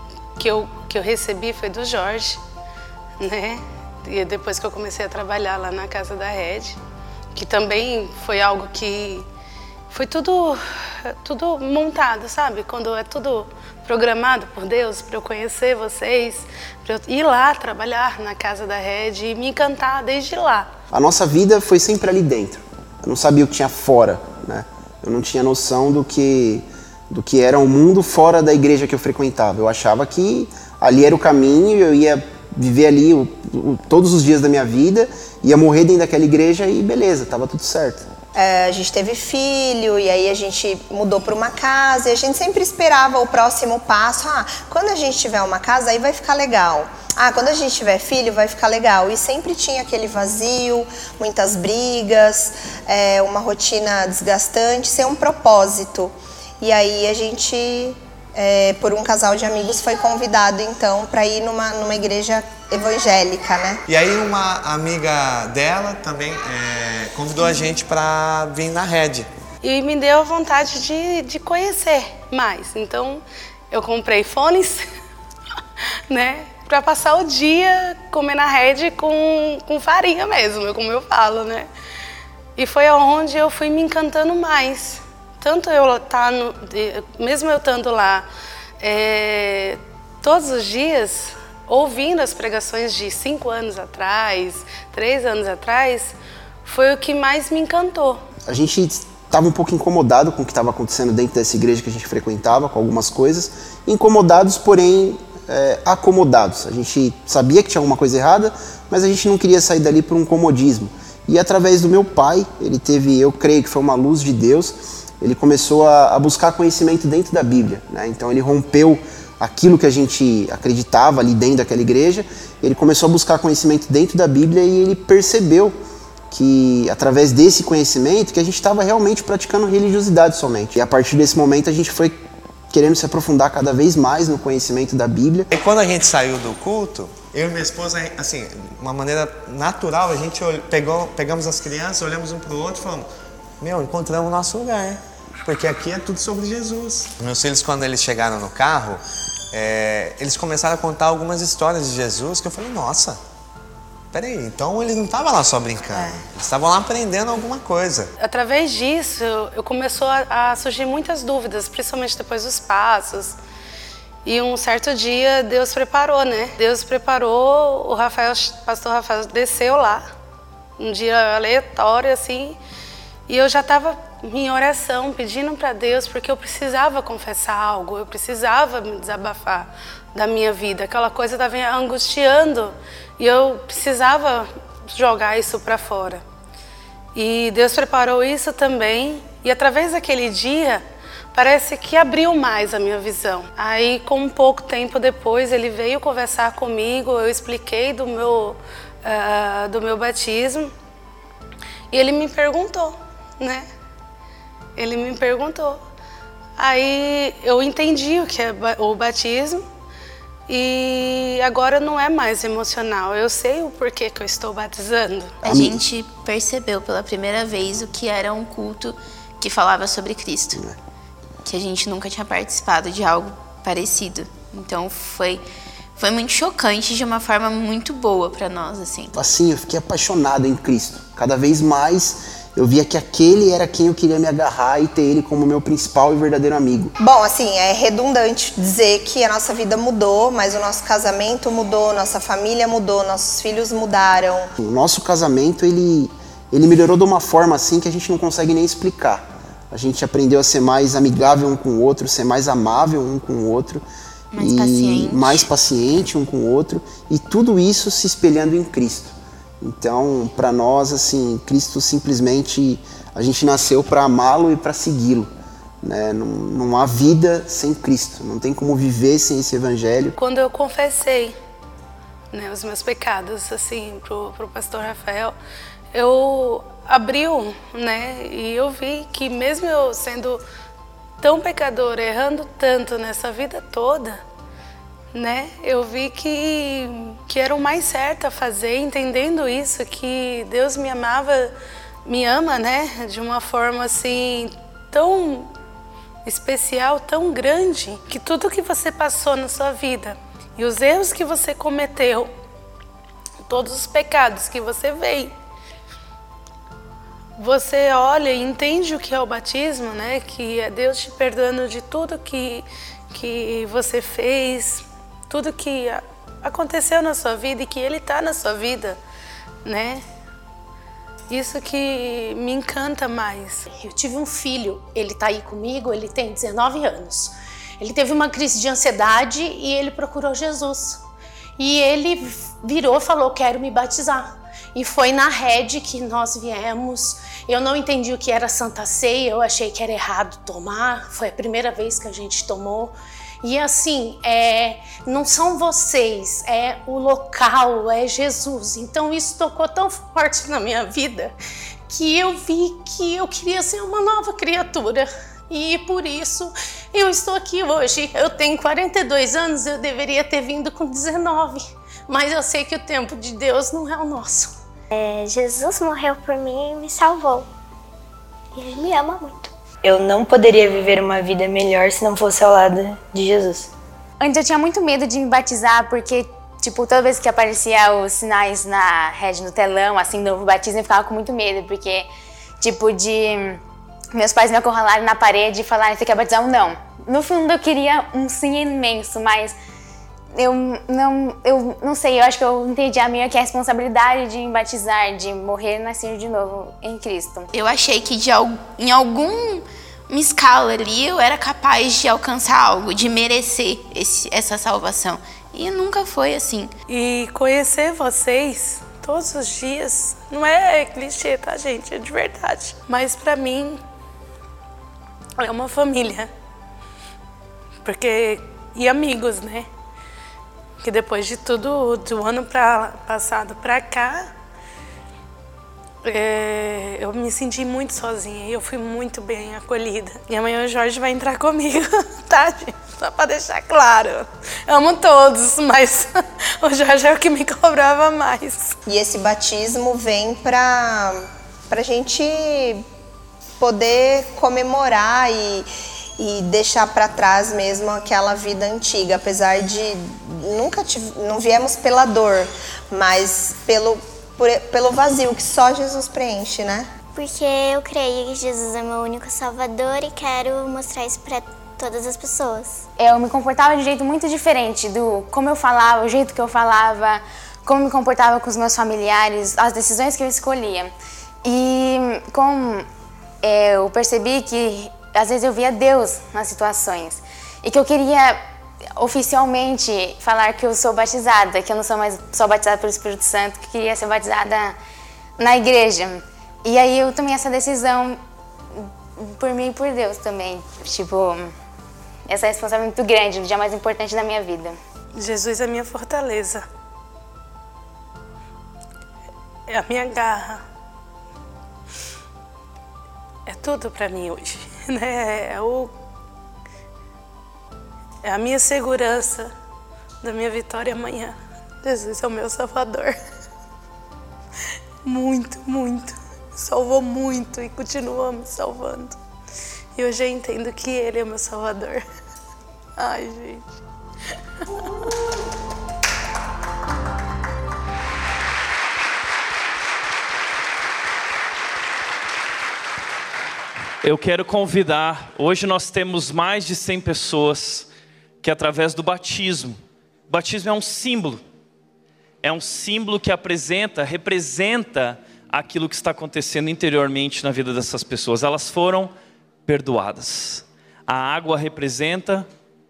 que eu, que eu recebi foi do Jorge, né? E depois que eu comecei a trabalhar lá na casa da Red, que também foi algo que foi tudo, tudo montado, sabe? Quando é tudo programado por Deus para eu conhecer vocês, para eu ir lá trabalhar na casa da Red e me encantar desde lá. A nossa vida foi sempre ali dentro. Eu não sabia o que tinha fora, né? Eu não tinha noção do que do que era o um mundo fora da igreja que eu frequentava. Eu achava que ali era o caminho, eu ia viver ali o, o, todos os dias da minha vida, ia morrer dentro daquela igreja e beleza, tava tudo certo. É, a gente teve filho e aí a gente mudou para uma casa e a gente sempre esperava o próximo passo. Ah, quando a gente tiver uma casa aí vai ficar legal. Ah, quando a gente tiver filho vai ficar legal. E sempre tinha aquele vazio, muitas brigas, é, uma rotina desgastante, sem um propósito. E aí a gente, é, por um casal de amigos, foi convidado então para ir numa, numa igreja evangélica, né? E aí uma amiga dela também é, convidou a gente para vir na rede. E me deu a vontade de, de conhecer mais. Então eu comprei fones, né? Para passar o dia comendo na rede com, com farinha mesmo, como eu falo, né? E foi aonde eu fui me encantando mais. Tanto eu tá no, mesmo eu estando lá é, todos os dias, ouvindo as pregações de cinco anos atrás, três anos atrás, foi o que mais me encantou. A gente estava um pouco incomodado com o que estava acontecendo dentro dessa igreja que a gente frequentava, com algumas coisas, incomodados, porém é, acomodados. A gente sabia que tinha alguma coisa errada, mas a gente não queria sair dali por um comodismo. E através do meu pai, ele teve, eu creio que foi uma luz de Deus, ele começou a, a buscar conhecimento dentro da Bíblia. Né? Então ele rompeu aquilo que a gente acreditava ali dentro daquela igreja, ele começou a buscar conhecimento dentro da Bíblia e ele percebeu que através desse conhecimento que a gente estava realmente praticando religiosidade somente. E a partir desse momento a gente foi querendo se aprofundar cada vez mais no conhecimento da Bíblia. E quando a gente saiu do culto, eu e minha esposa, assim, uma maneira natural, a gente pegou, pegamos as crianças, olhamos um para o outro e falamos: Meu, encontramos o nosso lugar. Porque aqui é tudo sobre Jesus. Meus filhos, quando eles chegaram no carro, é, eles começaram a contar algumas histórias de Jesus que eu falei, nossa, peraí, então eles não estavam lá só brincando, é. eles estavam lá aprendendo alguma coisa. Através disso, eu começou a, a, surgir muitas dúvidas, principalmente depois dos passos. E um certo dia Deus preparou, né? Deus preparou, o Rafael, o pastor Rafael desceu lá, um dia aleatório assim, e eu já estava em oração, pedindo para Deus, porque eu precisava confessar algo, eu precisava me desabafar da minha vida. Aquela coisa estava angustiando e eu precisava jogar isso para fora. E Deus preparou isso também, e através daquele dia, parece que abriu mais a minha visão. Aí, com um pouco tempo depois, ele veio conversar comigo, eu expliquei do meu, uh, do meu batismo, e ele me perguntou, né? Ele me perguntou. Aí eu entendi o que é o batismo e agora não é mais emocional. Eu sei o porquê que eu estou batizando. A gente percebeu pela primeira vez o que era um culto que falava sobre Cristo. Que a gente nunca tinha participado de algo parecido. Então foi foi muito chocante de uma forma muito boa para nós assim. Assim, eu fiquei apaixonado em Cristo. Cada vez mais eu via que aquele era quem eu queria me agarrar e ter ele como meu principal e verdadeiro amigo. Bom, assim, é redundante dizer que a nossa vida mudou, mas o nosso casamento mudou, nossa família mudou, nossos filhos mudaram. O nosso casamento, ele, ele melhorou de uma forma assim que a gente não consegue nem explicar. A gente aprendeu a ser mais amigável um com o outro, ser mais amável um com o outro. Mais e paciente. mais paciente um com o outro. E tudo isso se espelhando em Cristo. Então, para nós, assim, Cristo simplesmente a gente nasceu para amá-lo e para segui-lo. Né? Não, não há vida sem Cristo, não tem como viver sem esse evangelho. Quando eu confessei né, os meus pecados assim pro, pro pastor Rafael, eu abriu, né? E eu vi que mesmo eu sendo tão pecadora, errando tanto nessa vida toda, né? Eu vi que que era o mais certo a fazer, entendendo isso que Deus me amava, me ama, né? De uma forma assim tão especial, tão grande, que tudo que você passou na sua vida e os erros que você cometeu, todos os pecados que você veio, você olha e entende o que é o batismo, né? Que é Deus te perdoando de tudo que, que você fez, tudo que aconteceu na sua vida e que Ele está na sua vida, né? Isso que me encanta mais. Eu tive um filho, ele está aí comigo, ele tem 19 anos. Ele teve uma crise de ansiedade e ele procurou Jesus. E ele virou falou: Quero me batizar. E foi na rede que nós viemos. Eu não entendi o que era Santa Ceia, eu achei que era errado tomar. Foi a primeira vez que a gente tomou. E assim, é, não são vocês, é o local, é Jesus. Então isso tocou tão forte na minha vida que eu vi que eu queria ser uma nova criatura. E por isso eu estou aqui hoje. Eu tenho 42 anos, eu deveria ter vindo com 19. Mas eu sei que o tempo de Deus não é o nosso. É, Jesus morreu por mim e me salvou. Ele me ama muito. Eu não poderia viver uma vida melhor se não fosse ao lado de Jesus. Antes eu tinha muito medo de me batizar porque, tipo, toda vez que aparecia os sinais na rede, no telão, assim, novo batismo, eu ficava com muito medo, porque, tipo, de meus pais me acorralarem na parede e falarem, você quer batizar ou não? No fundo eu queria um sim imenso, mas eu não, eu não sei, eu acho que eu entendi a minha que é a responsabilidade de me batizar, de morrer e nascer de novo em Cristo. Eu achei que de, em alguma escala ali eu era capaz de alcançar algo, de merecer esse, essa salvação. E nunca foi assim. E conhecer vocês todos os dias não é clichê, tá, gente? É de verdade. Mas para mim é uma família. Porque e amigos, né? Que depois de tudo, do ano pra, passado para cá, é, eu me senti muito sozinha e eu fui muito bem acolhida. E amanhã o Jorge vai entrar comigo, tá, gente? Só para deixar claro. Amo todos, mas o Jorge é o que me cobrava mais. E esse batismo vem para a gente poder comemorar e e deixar para trás mesmo aquela vida antiga, apesar de nunca tive, não viemos pela dor, mas pelo por, pelo vazio que só Jesus preenche, né? Porque eu creio que Jesus é meu único Salvador e quero mostrar isso para todas as pessoas. Eu me comportava de um jeito muito diferente do como eu falava, o jeito que eu falava, como me comportava com os meus familiares, as decisões que eu escolhia. E como é, eu percebi que às vezes eu via Deus nas situações e que eu queria oficialmente falar que eu sou batizada, que eu não sou mais só batizada pelo Espírito Santo, que queria ser batizada na igreja. E aí eu tomei essa decisão por mim e por Deus também. Tipo, essa responsabilidade muito grande, o dia mais importante da minha vida. Jesus é minha fortaleza. É a minha garra. É tudo para mim hoje. né? É, o, é a minha segurança da minha vitória amanhã. Jesus é o meu Salvador. Muito, muito. Salvou muito e continua me salvando. E hoje eu entendo que Ele é meu Salvador. Ai, gente. Eu quero convidar, hoje nós temos mais de 100 pessoas que através do batismo, o batismo é um símbolo, é um símbolo que apresenta, representa aquilo que está acontecendo interiormente na vida dessas pessoas. Elas foram perdoadas. A água representa